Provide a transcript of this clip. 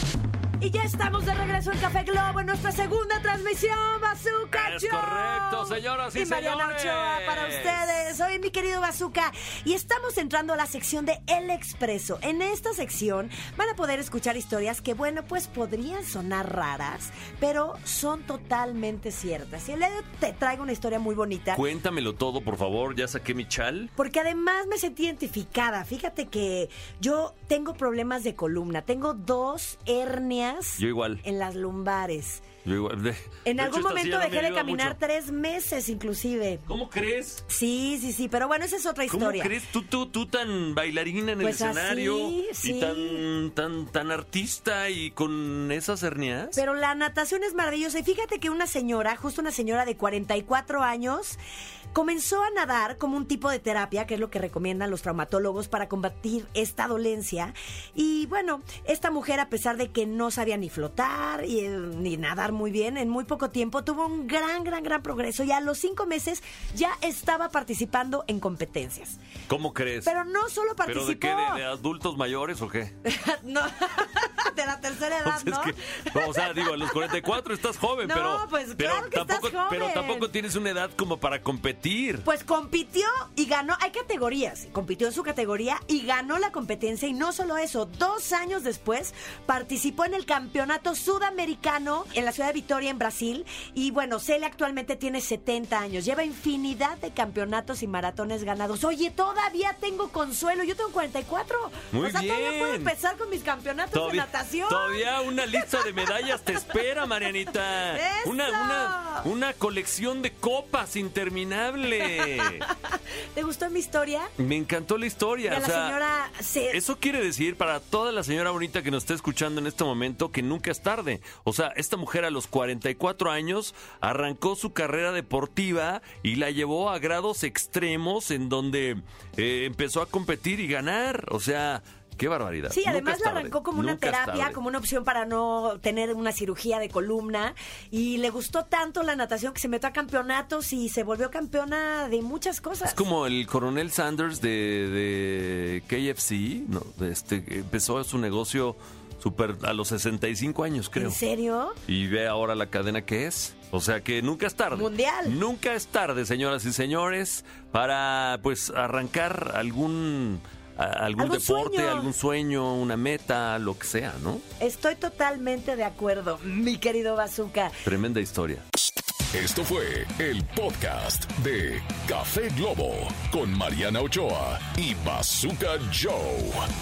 Y ya estamos de regreso en Café Globo en nuestra segunda transmisión, Bazooka Es Joe. correcto, señoras y y Mariana señores. Ochoa para ustedes. Soy mi querido Bazooka y estamos entrando a la sección de El Expreso. En esta sección van a poder escuchar historias que, bueno, pues podrían sonar raras, pero son totalmente ciertas. Y el día de hoy te traigo una historia muy bonita. Cuéntamelo todo, por favor. Ya saqué mi chal. Porque además me sentí identificada. Fíjate que yo tengo problemas de columna. Tengo dos hernias Yo igual. en las lumbares. Yo igual. De- En de algún hecho, esta momento silla no me dejé de ayuda caminar mucho. tres meses, inclusive. ¿Cómo crees? Sí, sí, sí, pero bueno, esa es otra ¿Cómo historia. crees? Tú, tú, tú tan bailarina en Pues el así, escenario sí. y tan, tan, tan artista y con esas hernias. Pero la natación es maravillosa. Y fíjate que una señora, justo una señora de 44 años, comenzó a nadar como un tipo de terapia, que es lo que recomiendan los traumatólogos para combatir esta dolencia. Y bueno, esta mujer, a pesar de que no sabía ni flotar y, eh, ni nadar muy bien, en muy poco tiempo tuvo un gran, gran, gran progreso. Y a los cinco meses ya estaba participando en competencias. ¿Cómo crees? Pero no solo ¿Pero participó. de qué? ¿De, de adultos mayores o qué? No, de la tercera edad, Entonces, ¿no? es que- o sea, digo, a los 44 estás joven, No, pero. pues, pero claro que estás tampoco, Pero joven. tampoco tienes una edad como para competir. Pues compitió y ganó. Hay categorías. Compitió en su categoría y ganó la competencia. Y no solo eso, dos años después participó en el campeonato sudamericano en la ciudad de Vitoria, en Brasil. Y bueno, Celia actualmente tiene 70 años. Lleva infinidad de campeonatos y maratones ganados. Oye, todavía tengo consuelo. Yo tengo 44. Muy o sea, todavía bien. puedo empezar con mis campeonatos Pues de natación. todavía una lista de medallas te espera, Marianita. ¡Eso! Una, una, una colección de copas interminable. ¿Te gustó mi historia? Me encantó la historia. Que o la sea, señora se Eso quiere decir para toda la señora bonita que nos está escuchando en este momento que nunca es tarde. O sea, esta mujer a los 44 años arrancó su carrera deportiva y la llevó a grados extremos en donde eh, empezó a competir y ganar. O sea, qué barbaridad. Sí, Nunca además es la tarde. arrancó como una Nunca es terapia, tarde. como una opción para no tener una cirugía de columna. Y le gustó tanto la natación que se metió a campeonatos y se volvió campeona de muchas cosas. Es como el coronel Sanders de, de KFC, ¿no? Este, empezó su negocio super a los 65 años, creo. ¿En serio? Y ve ahora la cadena que es. O sea que nunca es tarde. Mundial. Nunca es tarde, señoras y señores, para pues arrancar algún a- algún, Algún deporte, sueño. algún sueño, una meta, lo que sea, ¿no? Estoy totalmente de acuerdo, mi querido Bazooka. Tremenda historia. Esto fue el podcast de Café Globo con Mariana Ochoa y Bazooka Joe.